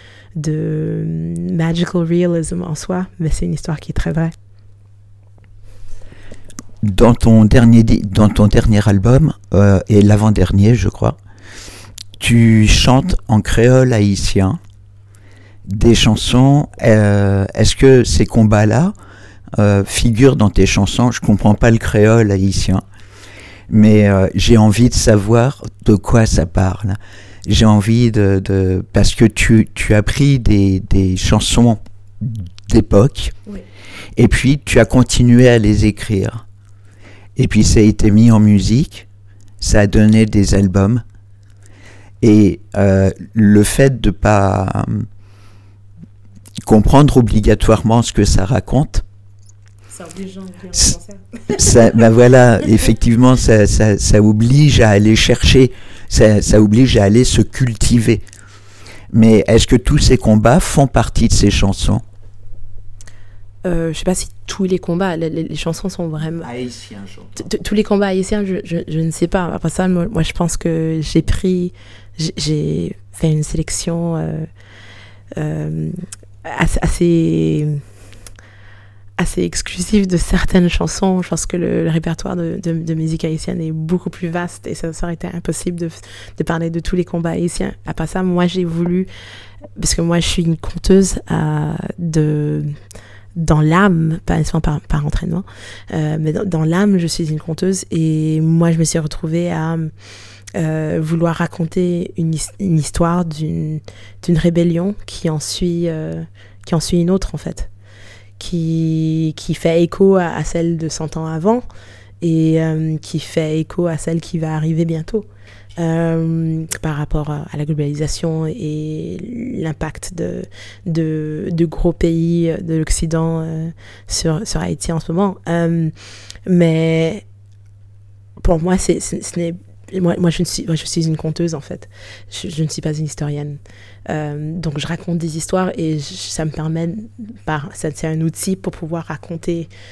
de magical realism en soi, mais c'est une histoire qui est très vraie. Dans ton dernier, dans ton dernier album, euh, et l'avant-dernier, je crois, tu chantes en créole haïtien des chansons. euh, Est-ce que ces combats-là euh, figurent dans tes chansons? Je comprends pas le créole haïtien, mais euh, j'ai envie de savoir de quoi ça parle. J'ai envie de, de- parce que tu, tu as pris des, des chansons d'époque Oui. et puis tu as continué à les écrire. Et puis ça a été mis en musique, ça a donné des albums. Et euh, le fait de pas euh, comprendre obligatoirement ce que ça raconte, C'est obligeant de C'est- ça, ben voilà, effectivement, ça, ça, ça oblige à aller chercher, ça, ça oblige à aller se cultiver. Mais est-ce que tous ces combats font partie de ces chansons? Euh, je sais pas si tous les combats, les, les- les chansons sont vraiment. Haïtiens, Tous les combats haïtiens, je, je, je ne sais pas. Après ça, moi, moi, je pense que j'ai pris, j'ai- j'ai fait une sélection euh, euh, assez, assez, assez exclusive de certaines chansons. Je pense que le, répertoire de, musique haïtienne est beaucoup plus vaste et ça, aurait été impossible de, parler de tous les combats haïtiens. Après ça, moi, j'ai voulu, parce que moi, je suis une conteuse euh, dans l'âme, pas nécessairement par, entraînement, euh, mais dans, l'âme, je suis une conteuse et moi, je me suis retrouvée à euh, vouloir raconter une, his- une histoire d'une rébellion qui en suit qui en suit une autre en fait, qui qui fait écho à, celle de 100 ans avant et euh, qui fait écho à celle qui va arriver bientôt. euh, par rapport à, la globalisation et l'impact de, de, gros pays de l'Occident euh, sur, sur Haïti en ce moment. Mais pour moi, c'est, ce n'est moi, moi, je, suis, moi, je suis une conteuse en fait. Je ne suis pas une historienne. Euh, donc, je raconte des histoires et ça me permet, par, c'est un outil pour pouvoir raconter